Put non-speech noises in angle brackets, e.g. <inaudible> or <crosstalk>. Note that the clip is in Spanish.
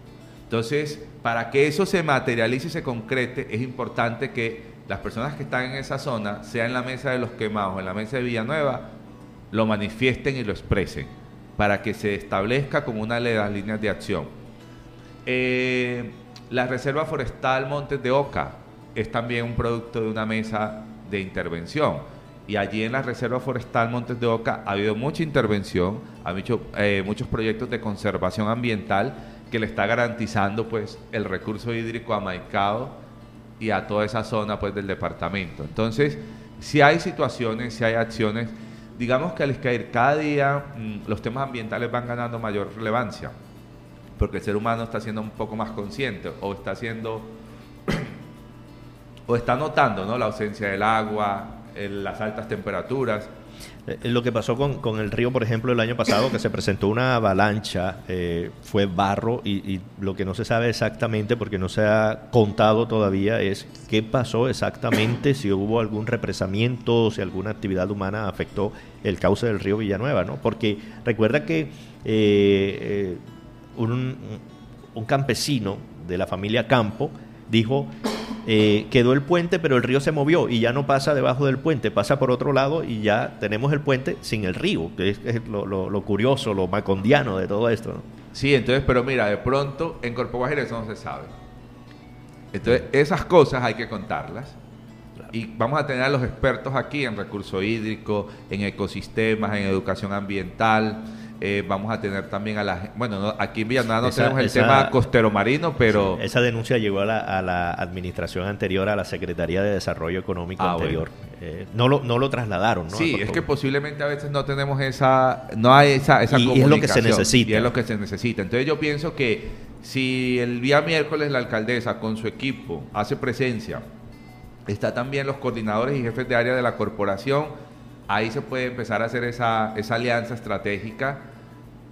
Entonces, para que eso se materialice y se concrete, es importante que las personas que están en esa zona, sea en la mesa de los quemados en la mesa de Villanueva, lo manifiesten y lo expresen para que se establezca como una de las líneas de acción. Eh, la Reserva Forestal Montes de Oca es también un producto de una mesa de intervención. Y allí en la Reserva Forestal Montes de Oca ha habido mucha intervención, ha habido eh, muchos proyectos de conservación ambiental que le está garantizando pues el recurso hídrico a Maicao y a toda esa zona pues del departamento. Entonces, si hay situaciones, si hay acciones digamos que al Iscair cada día mm, los temas ambientales van ganando mayor relevancia, porque el ser humano está siendo un poco más consciente o está haciendo <clears throat> o está notando ¿no? la ausencia del agua, las altas temperaturas. Eh, lo que pasó con, el río, por ejemplo, el año pasado, que se presentó una avalancha, eh, fue barro y, lo que no se sabe exactamente, porque no se ha contado todavía, es qué pasó exactamente, si hubo algún represamiento, si alguna actividad humana afectó el cauce del río Villanueva, ¿no? Porque recuerda que eh, un, un campesino de la familia Campo dijo eh, quedó el puente, pero el río se movió y ya no pasa debajo del puente, pasa por otro lado y ya tenemos el puente sin el río, que es, lo, curioso, lo macondiano de todo esto. Sí, entonces, pero mira, de pronto en Corpo Guajira eso no se sabe. Entonces, esas cosas hay que contarlas. Y vamos a tener a los expertos aquí en recurso hídrico, en ecosistemas, en educación ambiental, eh, vamos a tener también a la... Bueno, aquí en Villanueva no tenemos el tema costero marino, pero... esa denuncia llegó a la, administración anterior, a la Secretaría de Desarrollo Económico ah, anterior. Eh, no, lo, no lo trasladaron, ¿no? Sí, es que posiblemente a veces no tenemos esa... No hay esa, esa y, es lo que se necesita. Y es lo que se necesita. Entonces yo pienso que si el día miércoles la alcaldesa con su equipo hace presencia, está también los coordinadores y jefes de área de la corporación ahí se puede empezar a hacer esa, esa alianza estratégica,